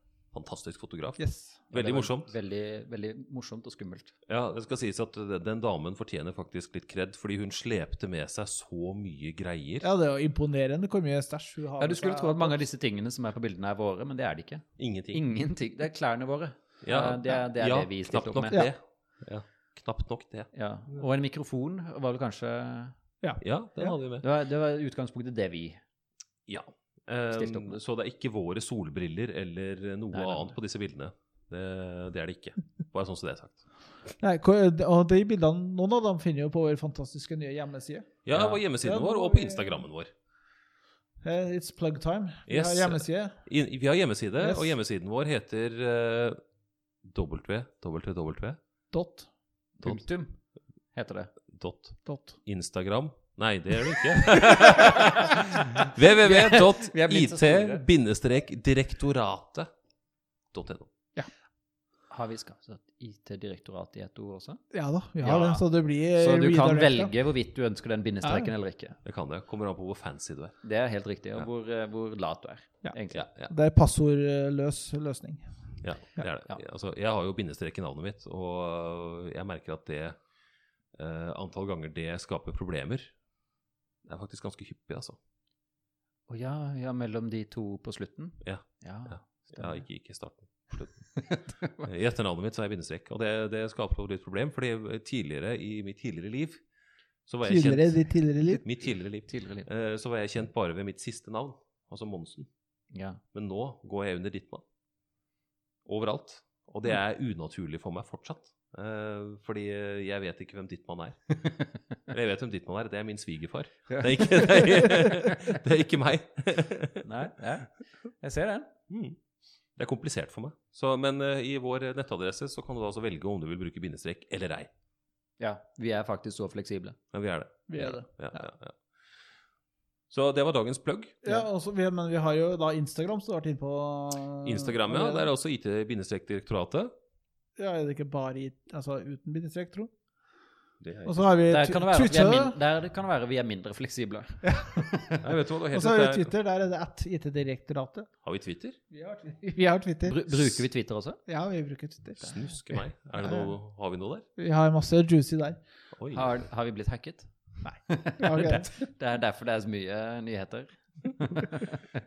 Fantastisk fotograf. Yes. Ja, det Veldig var morsomt. Veldig, veldig morsomt og skummelt. Ja, det skal sies at den den damen fortjener faktisk litt kred, fordi hun slepte med seg så mye greier. Ja, det er jo imponerende hvor mye stæsj hun har. Ja, Du skulle tro at mange av disse tingene som er på bildene, er våre, men det er de ikke. Ingenting. Ingenting. Det er klærne våre. Ja, Eh, det er det, er ja, det vi stilte knapt opp nok med. Det. Ja. Knapt nok det. Ja. Og en mikrofon var vel kanskje Ja, den Ja. hadde vi med. Det var, det var utgangspunktet det vi Ja. Stilt opp Um, med. så det er ikke våre solbriller eller noe Nei, nei, nei. annet på disse bildene. Det, det er det ikke. Bare sånn som det er sagt. Nei, hvor- Og de bildene, noen av dem finner jo på vår fantastiske nye hjemmeside. Ja, Ja. på Ja, hjemmesiden nå vår må og på vi- Instagrammen vår. Eh, It's plug time. Vi Yes. har hjemmeside. I, vi har hjemmeside, Yes. og hjemmesiden vår heter uh, www.instagram Dot. Punktum, heter det. Dot. Nei, det gjør det ikke. Vi er blitt så store. www.it-direktoratet.no. Har vi skaffet IT-direktorat i ett ord også? Ja da, vi har Ja. det, så det blir Så du kan redirecta. velge hvorvidt du ønsker den Eh, bindestreken Ja. eller ikke. Det kan det. Kommer an på hvor fancy du er. Det er helt riktig. Og Ja. hvor, eh, hvor lat du er, Ja. egentlig. Ja, ja, Det er passordløs løsning. ja, det er det. Ja. Altså, jeg har jo bindestrek i navnet mitt, og øh, jeg merker at det eh, antall ganger det skaper problemer, det er faktisk ganske hyppig, altså. Å ja, ja, mellom de to på slutten? Ja. ja. Ja. Ja, stemmer. ikke, ikke starten. Slutten. I etternavnet mitt så er jeg bindestrek, og det, det skaper litt problem, fordi tidligere i mitt tidligere liv så var jeg Tidligere i kjent ditt tidligere liv. Mitt tidligere liv. Tidligere liv. Eh, så var jeg kjent bare ved mitt siste navn, altså Monsen. Ja. Men nå går jeg under Dittmann. Overalt. Og det er unaturlig for meg fortsatt. Eh, fordi jeg vet ikke hvem Dittmann er. Eller jeg vet hvem Dittmann er, det er min svigerfar. Det er ikke, det er, det er ikke meg. Nei, ja. jeg ser den. Mm. Det er komplisert for meg. Så, men eh, i vår nettadresse så kan du altså velge om du vil bruke bindestrek eller ei. Ja, vi er faktisk så fleksible. Men vi er det. Vi er det. Ja, ja, ja. Så det var dagens plugg. Ja, også, vi, men vi har jo da Instagram, så du har vært inne på Instagram, ja. Der er også IT-direktoratet. Ja, er det ikke bare i, altså, uten bindestrek, tro? Det er Og så har vi Der tu- kan det være at vi er, Eh, Twitter. min der det kan det være vi er mindre fleksible. Nei, vet du hva, du har Og helt så har vi rett, det er- Twitter, der er det at IT-direktoratet. Har vi Twitter? Vi har, vi har Twitter. Bru bruker vi Twitter også? Ja, vi bruker Twitter. Snuske meg. Er det Ja, ja. noe, har vi noe der? Vi har masse juicy der. Oi. Har, har vi blitt hacket? Ja, ok. Det er derfor det er så mye nyheter.